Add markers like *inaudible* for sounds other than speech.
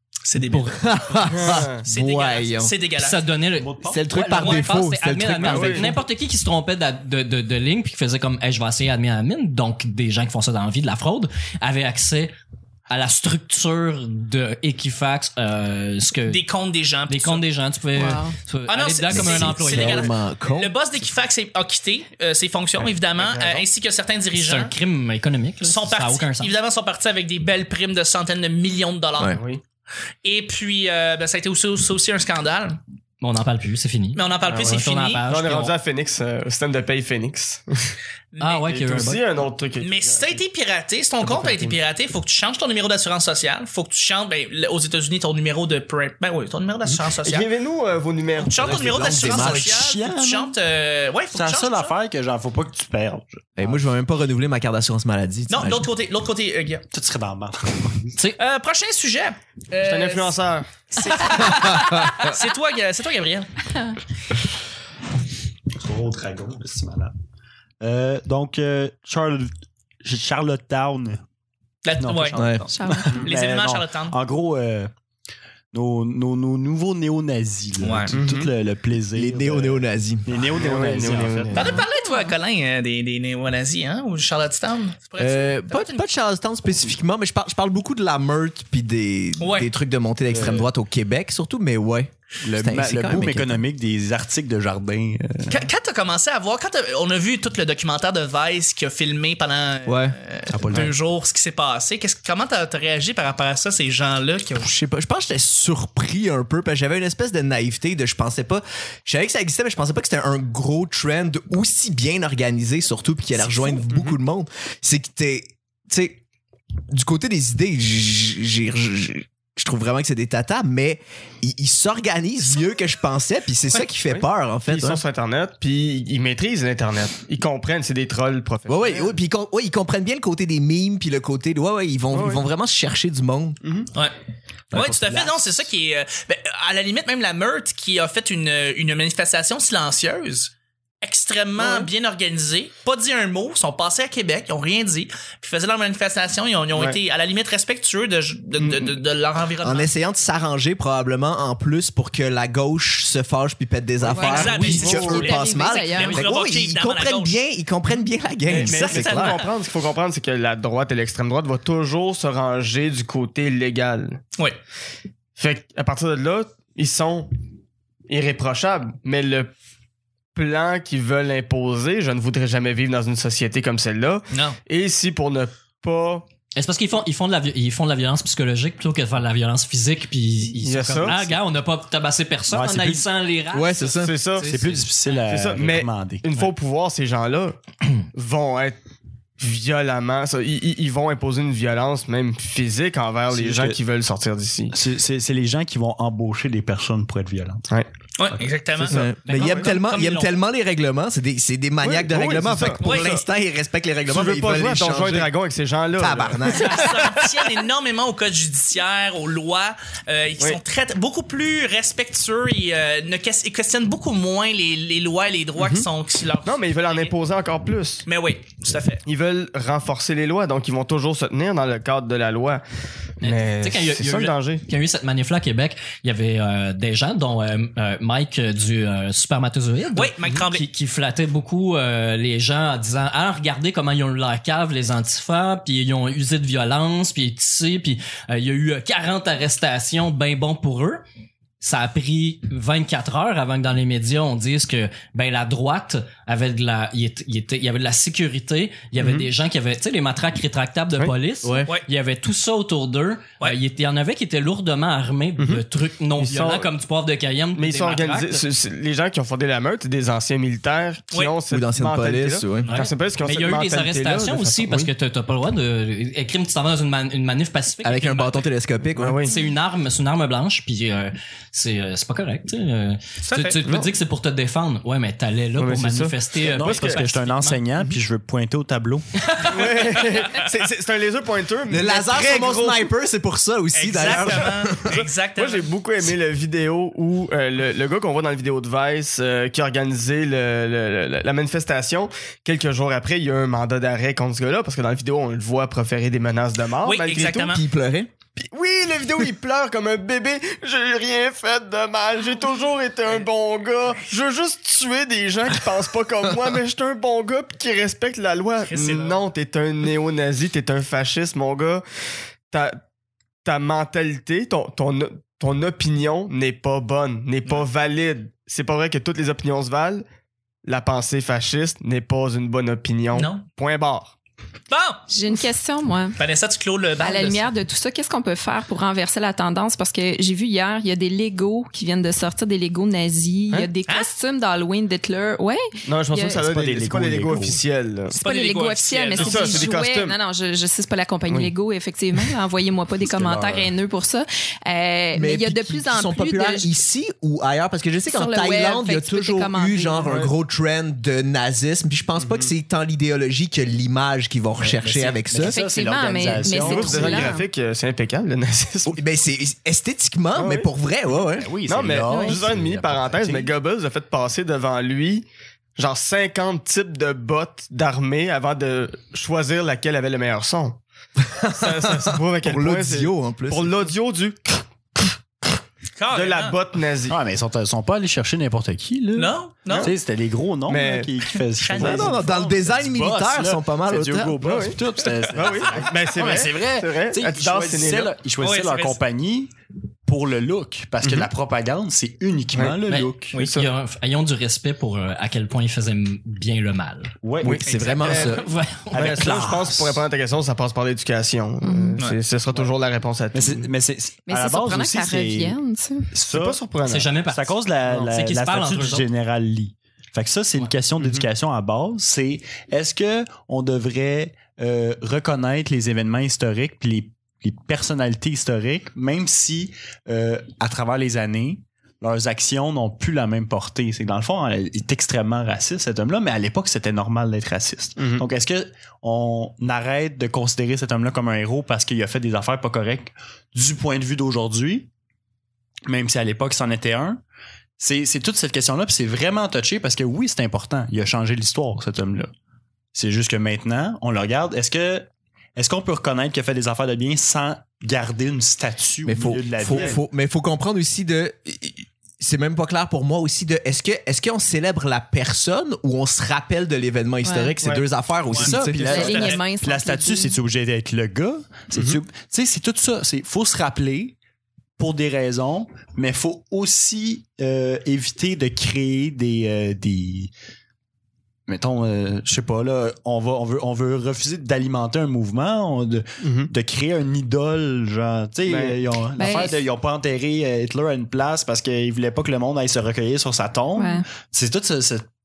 C'est débile. Pour, C'est dégueulasse. Voyons. C'est Puis dégueulasse. ça donnait le, C'est le truc Ouais, par le mot de passe, défaut. c'était C'est le admin, truc admin. Ah par Fait que défaut. N'importe qui qui se trompait de, de, de, de ligne puis qui faisait comme hey, je vais essayer admin admin donc des gens qui font ça dans la vie de la fraude avaient accès à la structure de Equifax, euh, ce que Des comptes des gens. des pis tout comptes des gens, tu pouvais, Wow. tu pouvais Ah non, aller c'est- dedans comme c'est- un c'est- employé. c'est légal. Tellement ça. con. Le boss d'Equifax a quitté euh, ses fonctions, évidemment, euh, ainsi que certains C'est un dirigeants. crime économique. là. Sont ça n'a partis, aucun sens. évidemment, sont partis avec des belles primes de centaines de millions de dollars. Ouais. Oui. Et puis, euh, ben, ça a été aussi, ça aussi un scandale. Bon, on n'en parle plus, c'est fini. Mais on n'en parle plus, Ah On c'est retourne à la fini. page, Là, on est puis on- rendu à Phoenix, euh, au système de paye Phoenix. Ah ouais, qu'il y a eu C'est un bug. aussi un autre truc. Mais si t'as été piraté, si ton compte a été piraté, faut que tu changes ton numéro d'assurance sociale. Faut que tu changes, ben, le- aux États-Unis, ton numéro de, pre- ben oui, ton numéro d'assurance Mm-hmm. sociale. Écrivez-nous euh, vos numéros. Tu changes ton numéro longues d'assurance démarches. sociale. Faut que tu Chiant, changes, euh, ouais, faut hein. C'est que la tu changes. seule tout ça. affaire que genre, faut pas que tu perdes. Et moi, je vais même pas renouveler ma carte d'assurance maladie. Non, t'imagines? l'autre côté, l'autre côté, euh, Guillaume. Tout serait dans le marbre. Euh, prochain sujet. Euh, C'est un influenceur. C'est c'est toi, Ga- c'est toi, Gabriel. Gros dragon, c'est malade. Euh, donc, euh, Charl- Charlottetown. La- Non, pas ouais. Charlottetown. Charles. Les Ben événements à non. Charlottetown. En gros, euh, nos, nos, nos nouveaux néo-nazis. là. Ouais. Tout, tout le, le plaisir. Les de- néo-néo-nazis. Mm-hmm. Les néo-néo-nazis. Ouais, en fait. néo-néo-nazis. T'en as parlé, toi, Colin, euh, des, des néo-nazis, hein, ou de Charlottetown? C'est pour être- Euh, pas, pas de Charlestown spécifiquement, mais je parle, je parle beaucoup de la meute puis des, Ouais. Euh. des trucs de montée d'extrême droite au Québec, surtout, mais ouais. Le, C'est- ma- c'est le quand même boom inquiétant. économique des articles de jardin. euh, Quand, quand t'as commencé à voir, quand t'as- on a vu tout le documentaire de Vice qui a filmé pendant euh, Ouais. Ah, pas le deux temps. jours ce qui s'est passé, qu'est-ce, comment t'as, t'as réagi par rapport à ça, ces gens-là qui ont. Je sais pas, je pense que j'étais surpris un peu parce que j'avais une espèce de naïveté de je pensais pas, je savais que ça existait mais je pensais pas que c'était un gros trend aussi bien organisé surtout puis qui allait rejoindre beaucoup de monde. C'est que t'es tu sais du côté des idées, j- j- j- j- je trouve vraiment que c'est des tatas mais ils ils s'organisent mieux que je pensais puis c'est ça qui fait oui. peur en fait. hein. Ils sont sur Internet, puis ils maîtrisent l'Internet. Ils comprennent, c'est des trolls Ouais, professionnels. ouais, ouais, puis ils com- ouais, ils comprennent bien le côté des mimes, puis le côté. de- Ouais, ouais, ils vont, Ouais, ils vont vraiment se chercher du monde. Ouais. Ouais, Ouais, pour tout à fait. place. Non, c'est ça qui est. euh, ben, à la limite, même la meute qui a fait une, une manifestation silencieuse, extrêmement bien organisée, pas dit un mot, sont passés à Québec, ils ont rien dit, puis faisaient leur manifestation, ils ont, ils ont Ouais. été à la limite respectueux de, de, de, de- de leur environnement. En essayant de s'arranger probablement en plus pour que la gauche se fâche puis pète des affaires, exact, mais oui, c'est ce que qui eux voulait passent arriver, mal. d'ailleurs. Fait Mais que, oui, ouais, provoquer, ils évidemment, la comprennent gauche. bien, ils comprennent bien la game. Mais ça ce qu'il c'est faut clair. comprendre, ce qu'il faut comprendre, c'est que la droite et l'extrême droite vont toujours se ranger du côté légal. Oui. Fait qu'à partir de là, ils sont irréprochables. Mais le plan qu'ils veulent imposer, je ne voudrais jamais vivre dans une société comme celle-là. Non. Et si pour ne pas. Et C'est parce qu'ils font, ils font de la, vi- ils font de la violence psychologique plutôt que de faire de la violence physique, puis ils, ils Il y a sont ça. comme, ah, gars, on n'a pas tabassé personne Ouais, en c'est plus- haïssant les races. Ouais, c'est ça. C'est ça. C'est plus difficile à C'est ça, mais- recommander. Une fois au pouvoir, ces gens-là *clears throat* vont être violemment. ça, ils, ils- ils vont imposer une violence même physique envers C'est les juste gens que- qui veulent sortir d'ici. C'est- C'est c'est les gens qui vont embaucher des personnes pour être violentes. Ouais, exactement. Ouais. Mais ils aiment tellement, Comme ils aiment ils l'ont. tellement les règlements, c'est des, c'est des maniaques de oui, règlements. c'est Fait ça. que pour Oui. l'instant, ils respectent les Tu règlements, mais veux ils pas veulent jouer à les Donjons et changer. Dragons avec ces gens-là. là. *laughs* Tabarnak. Ils s'en tiennent énormément au code judiciaire, aux lois. Euh, ils Oui. sont très, beaucoup plus respectueux et euh, ne ques- ils questionnent beaucoup moins les, les lois et les droits qui sont qui leur. Mhm. Non, mais ils veulent en imposer encore plus. Mais oui, tout à fait. Ils veulent renforcer les lois, donc ils vont toujours se tenir dans le cadre de la loi. Mais Tu sais, quand il y a- c'est il y a ça eu le la- danger. Quand il y a eu cette manif-là à Québec, il y avait euh, des gens, dont euh, euh, Mike euh, du euh, Supermatozoïde, Oui, Mike Tremblay. qui, qui flattait beaucoup euh, les gens en disant « Ah, regardez comment ils ont eu la cave, les antifas, puis ils ont usé de violence, puis tissé, puis euh, il y a eu euh, 40 arrestations, ben bon pour eux. » Ça a pris 24 heures avant que dans les médias on dise que ben la droite avait de la il était, il était- il y avait de la sécurité, il y avait Mhm. des gens qui avaient tu sais les matraques rétractables de Oui. police. Ouais. Ouais. Il y avait tout ça autour d'eux. Ouais. Euh, il était- il y en avait qui étaient lourdement armés de trucs non Ils violents sont- comme du poivre de Cayenne. Mais ils des sont matraques. organisés. c'est- c'est- les gens qui ont fondé la meute, c'est des anciens militaires qui Oui. ont Ou cette d'anciennes mentalité-là. polices, ouais. Ouais. D'anciennes polices qui ont Mais il y cette a eu des mentalité-là, arrestations de aussi façon- parce oui. que t'as t'as pas le droit de. Un crime, tu t'en vas dans une, man- une manif pacifique. Avec une un ma- bâton télescopique, ouais. Ouais, oui. C'est une arme, c'est une arme blanche, puis euh, c'est euh, c'est pas correct. tu sais, euh, Ça tu fait. tu peux Non. dire que c'est pour te défendre. Ouais, mais t'allais là Ouais, pour mais c'est ça. manifester. euh, Non, parce que, pacifiquement. je suis un enseignant puis je veux pointer au tableau. C'est- C'est c'est un laser pointeur. Le mais laser très sur mon gros. sniper, c'est pour ça aussi, d'ailleurs. Exactement. Exactement. *laughs* Moi, j'ai beaucoup aimé la vidéo où euh, le, le gars qu'on voit dans la vidéo de Vice euh, qui a organisé le- le- le- la manifestation, quelques jours après, il y a un mandat d'arrêt contre ce gars-là parce que dans la vidéo, on le voit proférer des menaces de mort. Oui, malgré exactement. Puis il pleurait. tout. Oui, la vidéo, il pleure comme un bébé. J'ai rien fait de mal. J'ai toujours été un bon gars. Je veux juste tuer des gens qui pensent pas comme moi, mais je suis un bon gars pis qui respecte la loi. C'est là. Non, t'es un néo-nazi, t'es un fasciste, mon gars. ta, ta mentalité, ton, ton, ton opinion n'est pas bonne, n'est pas valide. C'est pas vrai que toutes les opinions se valent. La pensée fasciste n'est pas une bonne opinion. Non. Point barre. Bon! J'ai une question, moi. Vanessa, tu clôt le bal À la de- lumière de tout ça, qu'est-ce qu'on peut faire pour renverser la tendance? Parce que j'ai vu hier, il y a des Legos qui viennent de sortir, des Legos nazis. Il y a des Hein? costumes d'Halloween d'Hitler. Ouais, Non, je pense Il y a- pas que ça C'est a pas des, des c'est pas Lego, des Lego Lego. officiels. là. c'est pas, les Legos officiels, mais officiels. c'est C'est ça, c'est des des jouets. costumes. Non, non, je, je sais, c'est pas la compagnie Oui. Lego, effectivement. Envoyez-moi pas des commentaires leur- haineux pour ça. Euh, mais il y a puis de qui- plus qui en sont plus populaires de ici ou ailleurs parce que je sais qu'en Sur le web, Thaïlande il y fait a que tu peux toujours eu télécommander. genre un Ouais. gros trend de nazisme puis je pense pas que c'est tant l'idéologie que l'image qu'ils vont rechercher c'est- avec Mhm. mais ça. c'est Effectivement, mais- l'organisation. mais On c'est voit trop que le design lent. graphique, euh, c'est impeccable, le nazisme. Oui, ben c'est esthétiquement Ah mais oui. pour vrai ouais ouais. Ben oui, Non, c'est mais large, juste une c'est mini-parenthèse, apporté. mais Goebbels a fait passer devant lui genre 50 types de bottes d'armée avant de choisir laquelle avait le meilleur son. ça, ça, ça prouve à quel Pour point c'est- l'audio en plus. Pour l'audio du de Carrément. la botte nazie. Ah, mais ils sont, ils sont pas allés chercher n'importe qui, là. Non, non. Tu sais, c'était les gros noms Mais- là, qui, qui faisaient ça. Non, non, non, dans le design militaire ils sont pas mal au C'est Diogo Boss, Ouais, ouais. pis tout, pis c'était- c'était- Ah oui, mais c'est Ouais, vrai. mais c'est vrai. C'est vrai. Tu sais, Ils Adidas, c'est né choisissaient, là. leur, ils Ouais, choisissaient c'est leur vrai, c'est- compagnie pour le look, parce que Mhm. la propagande, c'est uniquement Ouais. le Mais- look. Oui, ça. il y a- ayons du respect pour euh, à quel point il faisait m- bien *laughs* le mal. Ouais. Oui, c'est vraiment ça. Ouais. Avec ça, je pense, pour répondre à ta question, ça passe par l'éducation. Euh, c'est- Ce sera toujours la réponse à tout. Mais c'est, mais c'est, Mais c'est à la base surprenant que aussi, ça c'est- revienne, tu sais. ça, C'est pas surprenant. C'est jamais parti. C'est à cause de la, Non. la, C'est qu'ils la se parlent statue entre du eux autres. Mm-hmm. général Lee. Fait que ça, c'est une question d'éducation à base. C'est est-ce que on devrait euh, reconnaître les événements historiques puis les, les personnalités historiques, même si euh, à travers les années, leurs actions n'ont plus la même portée. C'est que dans le fond, il est extrêmement raciste, cet homme-là, mais à l'époque, c'était normal d'être raciste. Mm-hmm. Mhm. Donc, est-ce que on arrête de considérer cet homme-là comme un héros parce qu'il a fait des affaires pas correctes du point de vue d'aujourd'hui, même si à l'époque c'en était un? C'est, c'est toute cette question-là, puis c'est vraiment touché parce que oui, c'est important. Il a changé l'histoire, cet homme-là. C'est juste que maintenant, on le regarde. Est-ce que est-ce qu'on peut reconnaître qu'il a fait des affaires de bien sans garder une statue Mais au faut, milieu de la faut, ville? faut- mais faut comprendre aussi de. C'est même pas clair pour moi aussi de. Est-ce que est-ce qu'on célèbre la personne ou on se rappelle de l'événement historique C'est Ouais. deux affaires aussi. C'est ça, tu sais. puis La là- ligne est mince. Puis la entre les statue, deux. c'est-tu obligé d'être le gars? Mm-hmm. C'est-tu- Tu sais, c'est tout ça. Il faut se rappeler pour des raisons, mais faut aussi euh, éviter de créer des. euh, des mettons, euh, je sais pas, là, on, va, on, veut, on veut refuser d'alimenter un mouvement, on- de, Mhm. de créer un idole, genre. Tu sais, Ben- euh, ils ont l'affaire de- ils ont pas enterré euh, Hitler à une place parce qu'ils voulaient pas que le monde aille se recueillir sur sa tombe. Ouais. C'est toute